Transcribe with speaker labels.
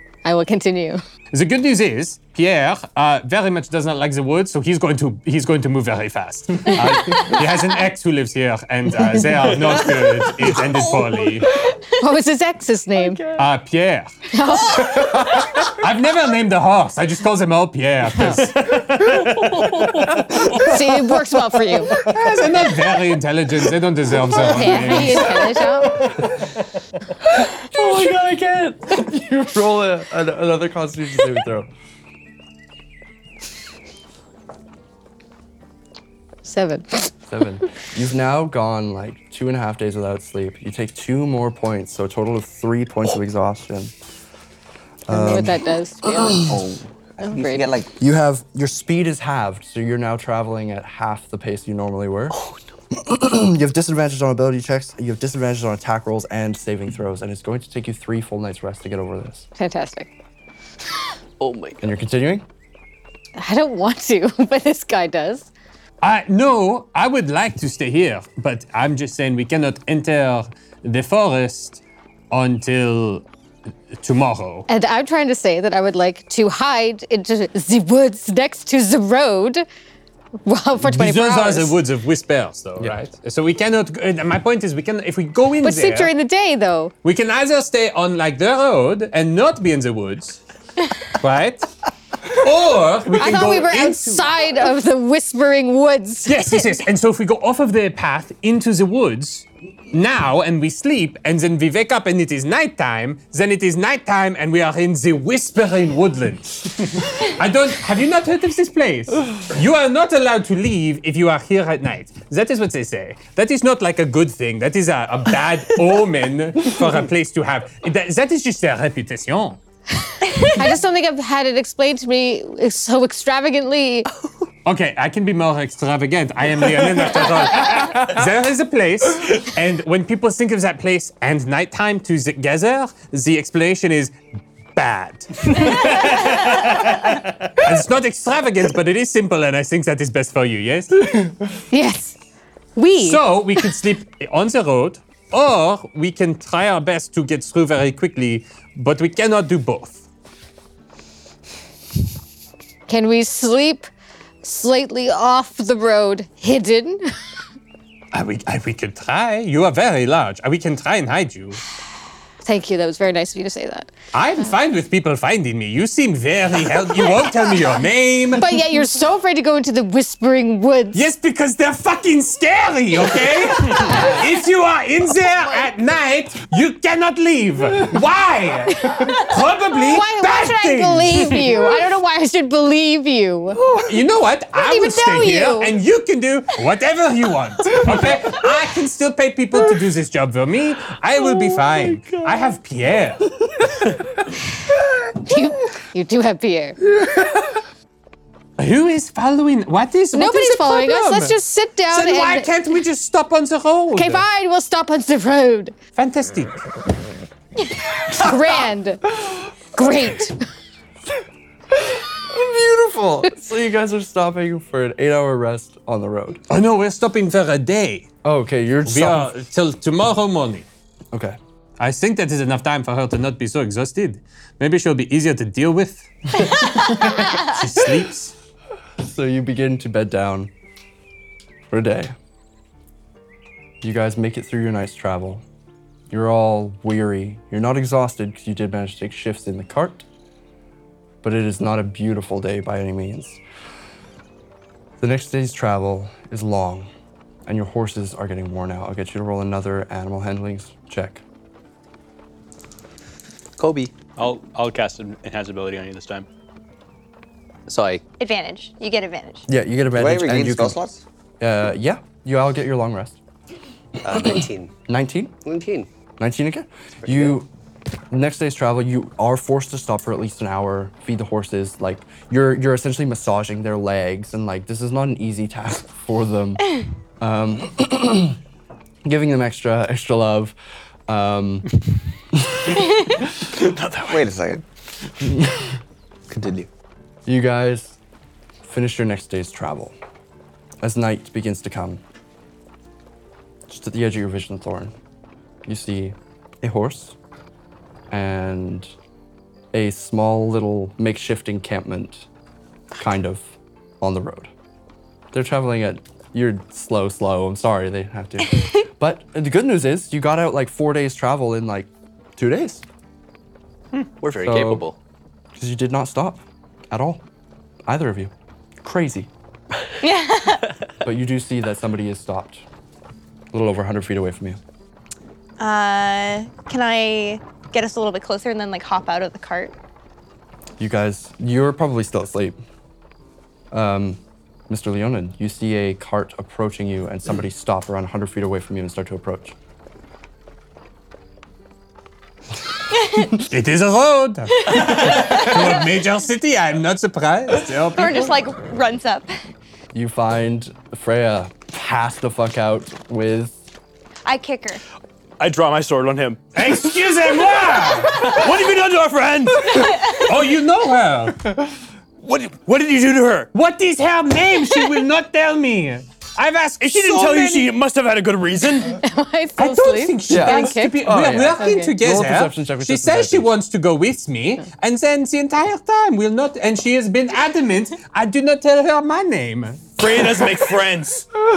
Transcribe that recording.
Speaker 1: I will continue.
Speaker 2: The good news is Pierre uh, very much does not like the woods, so he's going to he's going to move very fast. Uh, he has an ex who lives here, and uh, they are not good. It ended poorly.
Speaker 1: What was his ex's name?
Speaker 2: Uh, Pierre. I've never named a horse. I just call them all Pierre. 'cause-
Speaker 1: See, it works well for you.
Speaker 2: Yeah, they're not very intelligent. They don't deserve their own
Speaker 1: Yeah,
Speaker 2: names.
Speaker 1: he is intelligent.
Speaker 3: Oh my god, I can't! you roll a, an, another constitution saving throw.
Speaker 1: Seven.
Speaker 3: Seven. You've now gone like two and a half days without sleep. You take two more points, so a total of three points of exhaustion.
Speaker 1: I don't know what that does.
Speaker 4: Oh, I think you
Speaker 1: great.
Speaker 4: forget like
Speaker 3: You have your speed is halved, so you're now traveling at half the pace you normally were. Oh no. you have disadvantage on ability checks, you have disadvantage on attack rolls and saving throws, and it's going to take you three full nights rest to get over this.
Speaker 1: Fantastic.
Speaker 5: Oh my god.
Speaker 3: And you're continuing?
Speaker 1: I don't want to, but this guy does.
Speaker 2: I, no, I would like to stay here, but I'm just saying we cannot enter the forest until tomorrow.
Speaker 1: And I'm trying to say that I would like to hide into the woods next to the road well, for 24
Speaker 2: Those
Speaker 1: hours.
Speaker 2: are the woods of whispers, though, right? So we cannot. go- and My point is, we can if we go in
Speaker 1: but
Speaker 2: there,
Speaker 1: sleep during the day, though.
Speaker 2: we can either stay on like the road and not be in the woods, right? Or we
Speaker 1: I
Speaker 2: can
Speaker 1: thought
Speaker 2: go
Speaker 1: we were
Speaker 2: into-
Speaker 1: outside of the whispering woods.
Speaker 2: Yes, yes, yes. And so if we go off of the path into the woods now and we sleep and then we wake up and it is nighttime, then it is nighttime and we are in the whispering woodland. I don't have you not heard of this place? You are not allowed to leave if you are here at night. That is what they say. That is not like a good thing. That is a, a bad omen for a place to have. That- that is just their reputation.
Speaker 1: I just don't think I've had it explained to me so extravagantly.
Speaker 2: Okay, I can be more extravagant. I am Leonin after all. there is a place, and when people think of that place and nighttime to the gather, the explanation is bad. And it's not extravagant, but it is simple, and I think that is best for you, yes?
Speaker 1: Yes. We.
Speaker 2: So we could sleep on the road, or we can try our best to get through very quickly, but we cannot do both.
Speaker 1: Can we sleep slightly off the road, hidden?
Speaker 2: Ah, we, ah, we could try. You are very large. Ah, We can try and hide you.
Speaker 1: Thank you. That was very nice of you to say that.
Speaker 2: I'm fine with people finding me. You seem very help. You won't tell me your name.
Speaker 1: But yet you're so afraid to go into the whispering woods.
Speaker 2: yes, because they're fucking scary, okay? if you are in there
Speaker 1: Oh
Speaker 2: at night, you cannot leave. Why? Probably
Speaker 1: Why, why
Speaker 2: bad
Speaker 1: should I
Speaker 2: things.
Speaker 1: believe you? I don't know why I should believe you.
Speaker 2: You know what? I,
Speaker 1: even
Speaker 2: will stay
Speaker 1: know
Speaker 2: here,
Speaker 1: you.
Speaker 2: and you can do whatever you want. Okay? I can still pay people to do this job for me. I will
Speaker 1: Oh
Speaker 2: be fine. I have Pierre.
Speaker 1: you. You do have Pierre.
Speaker 2: Who is following? What is? what is
Speaker 1: Nobody's
Speaker 2: the
Speaker 1: following us.
Speaker 2: problem?
Speaker 1: Let's just sit down
Speaker 2: Then why
Speaker 1: and-
Speaker 2: can't we just stop on the road?
Speaker 1: Okay, fine. We'll stop on the road.
Speaker 2: Fantastic.
Speaker 1: Grand. Great.
Speaker 3: Beautiful! so you guys are stopping for an eight hour rest on the road. Oh,
Speaker 2: Oh no, we're stopping for a day.
Speaker 3: Okay, you're
Speaker 2: We
Speaker 3: stopping-
Speaker 2: are till tomorrow morning.
Speaker 3: Okay.
Speaker 2: I think that is enough time for her to not be so exhausted. Maybe she'll be easier to deal with. she sleeps.
Speaker 3: So you begin to bed down for a day. You guys make it through your night's travel. You're all weary. You're not exhausted because you did manage to take shifts in the cart, but it is not a beautiful day by any means. The next day's travel is long, and your horses are getting worn out. I'll get you to roll another animal handling s- check.
Speaker 5: Kobe.
Speaker 6: I'll I'll cast an enhanced ability on you this time.
Speaker 5: So I
Speaker 7: Advantage. You get advantage.
Speaker 3: Yeah, you get a
Speaker 4: do I
Speaker 3: advantage.
Speaker 4: regain
Speaker 3: and you
Speaker 4: spell
Speaker 3: can,
Speaker 4: slots?
Speaker 3: Uh, yeah, you all get your long rest.
Speaker 5: uh, 19.
Speaker 3: 19?
Speaker 5: 19.
Speaker 3: 19 again. You next day's travel, you are forced to stop for at least an hour, feed the horses, like you're you're essentially massaging their legs and like this is not an easy task for them. Um, giving them extra extra love. Um,
Speaker 4: Wait a second. Continue.
Speaker 3: you guys finish your next day's travel. As night begins to come, just at the edge of your vision, Thorn, you see a horse and a small little makeshift encampment, kind of, on the road. They're traveling at you're slow, slow. I'm sorry they have to, but the good news is you got out like four days travel in like two days
Speaker 5: We're very
Speaker 3: So-
Speaker 5: capable.
Speaker 3: because you did not stop at all, either of you. Crazy. but you do see that somebody is stopped, a little over 100 feet away from you.
Speaker 7: Uh, can I get us a little bit closer and then like hop out of the cart?
Speaker 3: You guys, you're probably still asleep. Um, Mr. Leonin, you see a cart approaching you and somebody stop around 100 feet away from you and start to approach.
Speaker 2: It is a road to a major city. I'm not surprised. There are
Speaker 7: Or
Speaker 2: people-
Speaker 7: just like runs up.
Speaker 3: You find Freya passed the fuck out with.
Speaker 7: I kick her.
Speaker 6: I draw my sword on him.
Speaker 2: Excusez-moi!
Speaker 6: What have you done to our friend?
Speaker 2: Oh, you know her.
Speaker 6: What, what did you do to her?
Speaker 2: What is her name? She will not tell me. I've asked.
Speaker 6: If she didn't
Speaker 2: so
Speaker 6: tell you,
Speaker 2: many-
Speaker 6: she must have had a good
Speaker 1: I
Speaker 6: reason.
Speaker 2: I
Speaker 1: fell
Speaker 2: don't
Speaker 1: asleep.
Speaker 2: think she
Speaker 3: Yeah.
Speaker 2: wants to
Speaker 1: Getting
Speaker 2: be.
Speaker 1: kicked?
Speaker 2: we're
Speaker 1: Oh, yeah.
Speaker 2: working
Speaker 1: Okay.
Speaker 3: Roll a
Speaker 2: together.
Speaker 3: perception check with
Speaker 2: She says she
Speaker 3: disadvantage.
Speaker 2: wants to go with me, and then the entire time will not. And she has been adamant. I do not tell her my name.
Speaker 6: Freya doesn't make friends.